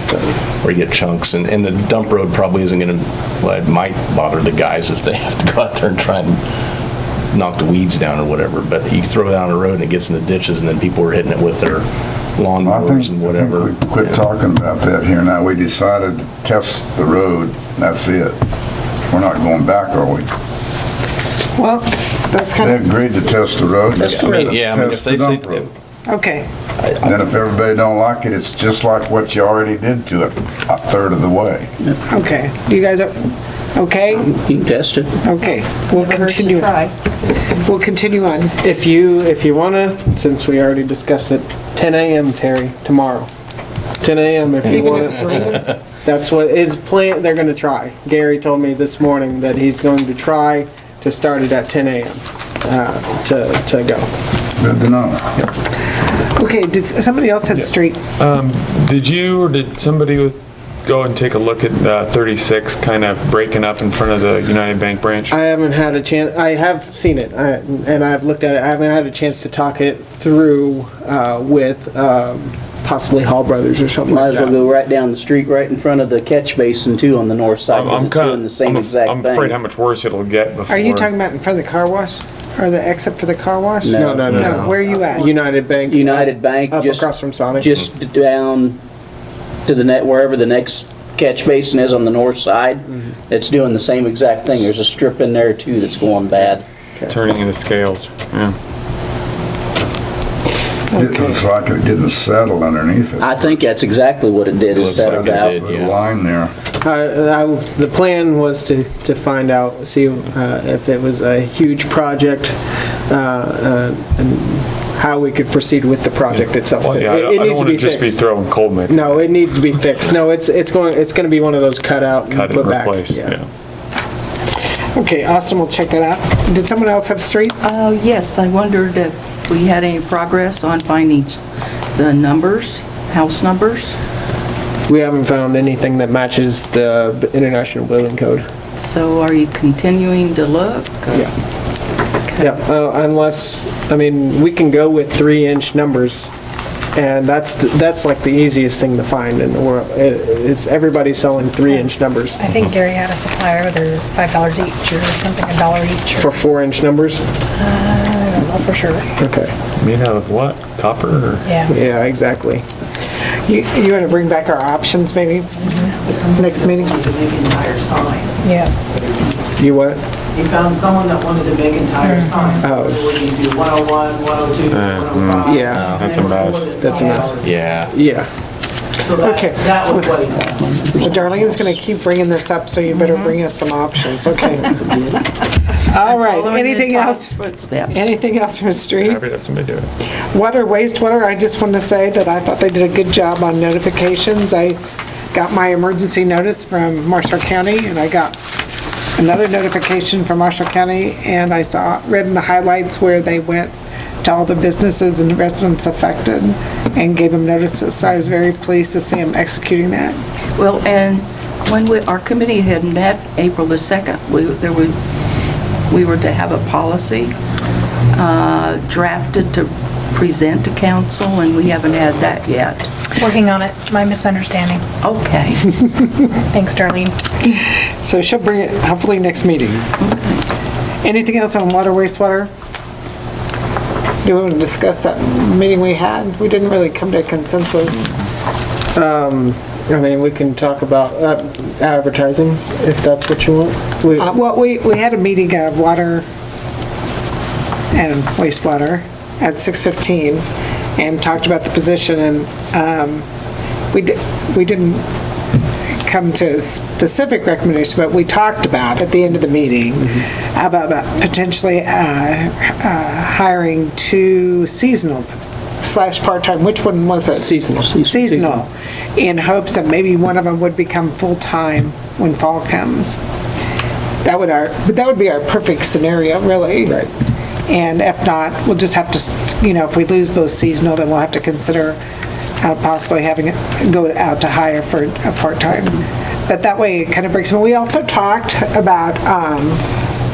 where you get chunks. And, and the dump road probably isn't going to, well, it might bother the guys if they have to go out there and try and knock the weeds down or whatever. But you throw it down the road and it gets in the ditches and then people are hitting it with their I think- lawnmowers and I whatever. think we quit Yeah. talking about that here now. We decided test the road, that's it. We're not going back, are we? Well, that's They kind agreed to test the road. they I said, mean, "Let's Yeah, I mean, if test they the say, dump road." of, okay. Then if everybody don't like it, it's just like what you already did to it, a third of the way. Okay, you guys are, okay, You can test it. okay, we'll Never hurts to continue, try. we'll continue on. If you, if you wanna, since we already discussed it, 10 AM, Terry, tomorrow. 10 AM if you Even if it's wanna. raining, That's what is plan, they're gonna try. Gary told me this morning that he's going to try to start it at 10 AM, uh, to, to go. Good to know. Okay, did, s- somebody else had street, Did you or did somebody go and take a look at uh, 36 kind of breaking up in front of the United Bank branch? I haven't had a chance, I have seen it, I- and I've looked at it, I haven't had a chance to talk it through uh, with um, possibly Hall Brothers or something Might like as that. well go right down the street, right in front of the catch basin too on the north side, I'm- because I'm it's kinda- doing the same I'm af- exact I'm afraid how thing. much worse it'll get before. are you talking about in front of the car wash? Or the exit for the car wash? No. No, no, no. No, where you at? United Bank. uh, United Bank, Up just- across from Sonic. Just down to the net, wherever the next catch basin is on the north side, Mm-hmm. it's doing the same exact thing. There's a strip in there too that's going bad. Turning into scales. Yeah. It looks like it didn't settle underneath it. I think that's exactly what it It did, is looks settled like it out. did. The Yeah. line there. I- Uh, I- The plan was to, to find out, see uh, if it was a huge project, uh, uh, and how we could proceed with the project itself. Well, It yeah, I don't- it I don't needs to want to be just be fixed. throwing cold mix. No, it needs to be fixed. No, it's, it's going, it's going to be one of those cut out Cut and and put back. replace, yeah. Okay, Austin will check that out. Did someone else have street? Uh, Yes, I wondered if we had any progress on finding s- the numbers, house numbers. We haven't found anything that matches the B- International Building Code. So are you continuing to look? Yeah, uh, unless, I mean, we can go with three-inch numbers, and that's, th- that's like the easiest thing to find in the world. It- It's, everybody's selling three-inch numbers. I think Gary had a supplier, they're five dollars each or something, a dollar each For or, four-inch numbers? I don't know for sure. Okay, Made out of what? Copper or? Yeah. yeah, exactly. You, you wanna bring back our options maybe next meeting? make entire signs. Yeah. You what? You found someone that wanted to make entire Mm-hmm. signs. Oh. Whether we can do 101, 102, 105. Yeah, Uh, mm. Oh. That's a mess. That's a mess. Yeah. yeah. So that, Okay. that was what he meant. Well, Darlene's gonna keep bringing this up, so you better Mm-hmm. bring us some options, okay? All right, Following in anything Todd's else, Footsteps. anything else from street? Happy to have somebody do it. Water, wastewater, I just want to say that I thought they did a good job on notifications. I got my emergency notice from Marshall County, and I got another notification from Marshall County, and I saw, read in the highlights where they went to all the businesses and residents affected and gave them notices, so I was very pleased to see them executing that. Well, and when we, our committee had met April the 2nd, we, there were, we were to have a policy uh, drafted to present to council, and we haven't had that yet. Working on it, my misunderstanding. Okay. Thanks, Darlene. So she'll bring it hopefully next meeting. Anything else on water, wastewater? Do we want to discuss that meeting we had? We didn't really come to a consensus. I mean, we can talk about uh, advertising, if that's what you want. We- Uh, Well, we, we had a meeting of water and wastewater at 6:15 and talked about the position, and um, we, di- we didn't come to a specific recommendation, but we talked about at the end of the meeting about about potentially uh, uh, hiring two seasonal slash part-time, which one was it? Seasonal. Seasonal, in hopes that maybe one of them would become full-time when fall comes. That would our, but that would be our perfect scenario, really. Right. And if not, we'll just have to, you know, if we lose both seasonal, then we'll have to consider uh, possibly having it go out to hire for a part-time. But that way, it kind of breaks, but we also talked about um,